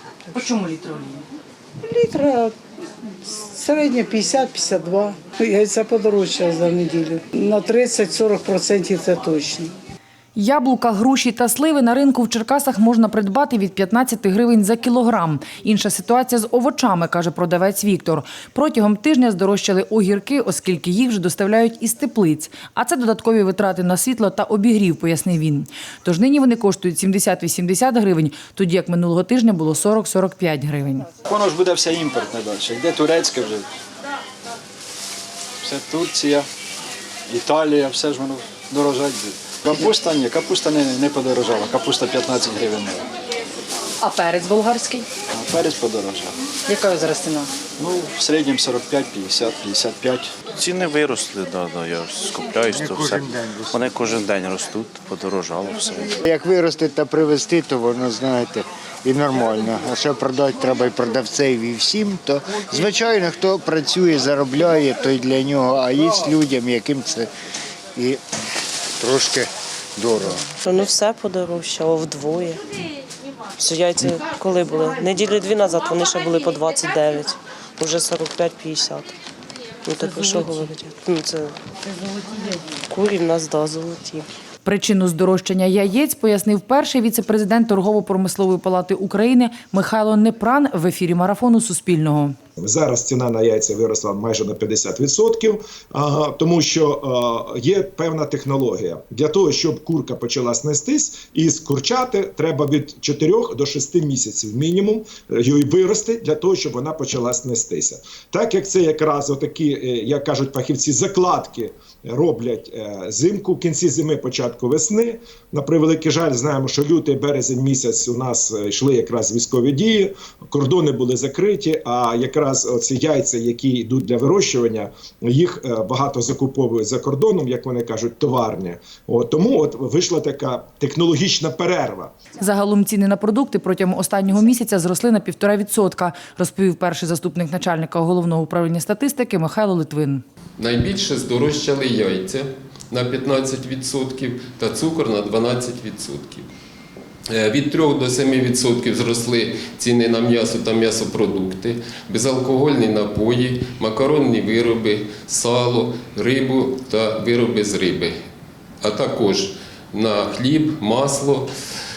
По чому літр олії? Літра середня 50-52. Яйця подорожчала за неділю. На 30-40% це точно. Яблука, груші та сливи на ринку в Черкасах можна придбати від 15 гривень за кілограм. Інша ситуація з овочами, каже продавець Віктор. Протягом тижня здорожчали огірки, оскільки їх вже доставляють із теплиць. А це додаткові витрати на світло та обігрів, пояснив він. Тож нині вони коштують 70-80 гривень, тоді як минулого тижня було 40-45 гривень. Воно ж буде все імпортне далі. Йде турецьке вже. Все Турція, Італія, все ж воно дорожать буде. Капуста ні, капуста не, не подорожала. Капуста 15 гривень. А перець болгарський? А перець подорожав. Яка зараз ціна? Ну, в середньому 45, 50, 55. Ціни виросли, да, да, я скупляюсь, то все. Вони кожен день ростуть, подорожало все. Як вирости та привезти, то воно, знаєте, і нормально. А що продати треба і продавцеві, і всім, то звичайно, хто працює, заробляє, то й для нього, а є людям, яким це і трошки дорого. Ну все подорожчало вдвоє. Що яйця коли були? Неділі дві назад вони ще були по 29, вже 45-50. Ну так ви що говорите? Ну це курі в нас да, золоті. Причину здорожчання яєць пояснив перший віце-президент Торгово-промислової палати України Михайло Непран в ефірі марафону Суспільного. Зараз ціна на яйця виросла майже на 50%, ага, тому що е, є певна технологія. Для того, щоб курка почала снестись і скурчати, треба від 4 до 6 місяців мінімум е, її вирости для того, щоб вона почала снестися. Так як це якраз отакі, е, як кажуть фахівці, закладки роблять е, зимку, в кінці зими, початку весни. На превеликий жаль, знаємо, що лютий березень місяць у нас е, йшли якраз військові дії, кордони були закриті. А якраз ці яйця, які йдуть для вирощування, їх е, багато закуповують за кордоном, як вони кажуть, товарні. От тому от вийшла така технологічна перерва. Загалом ціни на продукти протягом останнього місяця зросли на півтора відсотка, розповів перший заступник начальника головного управління статистики Михайло Литвин. Найбільше здорожчали яйця на 15% та цукор на 12%. Е, Від 3 до 7% зросли ціни на м'ясо та м'ясопродукти, безалкогольні напої, макаронні вироби, сало, рибу та вироби з риби, а також на хліб, масло,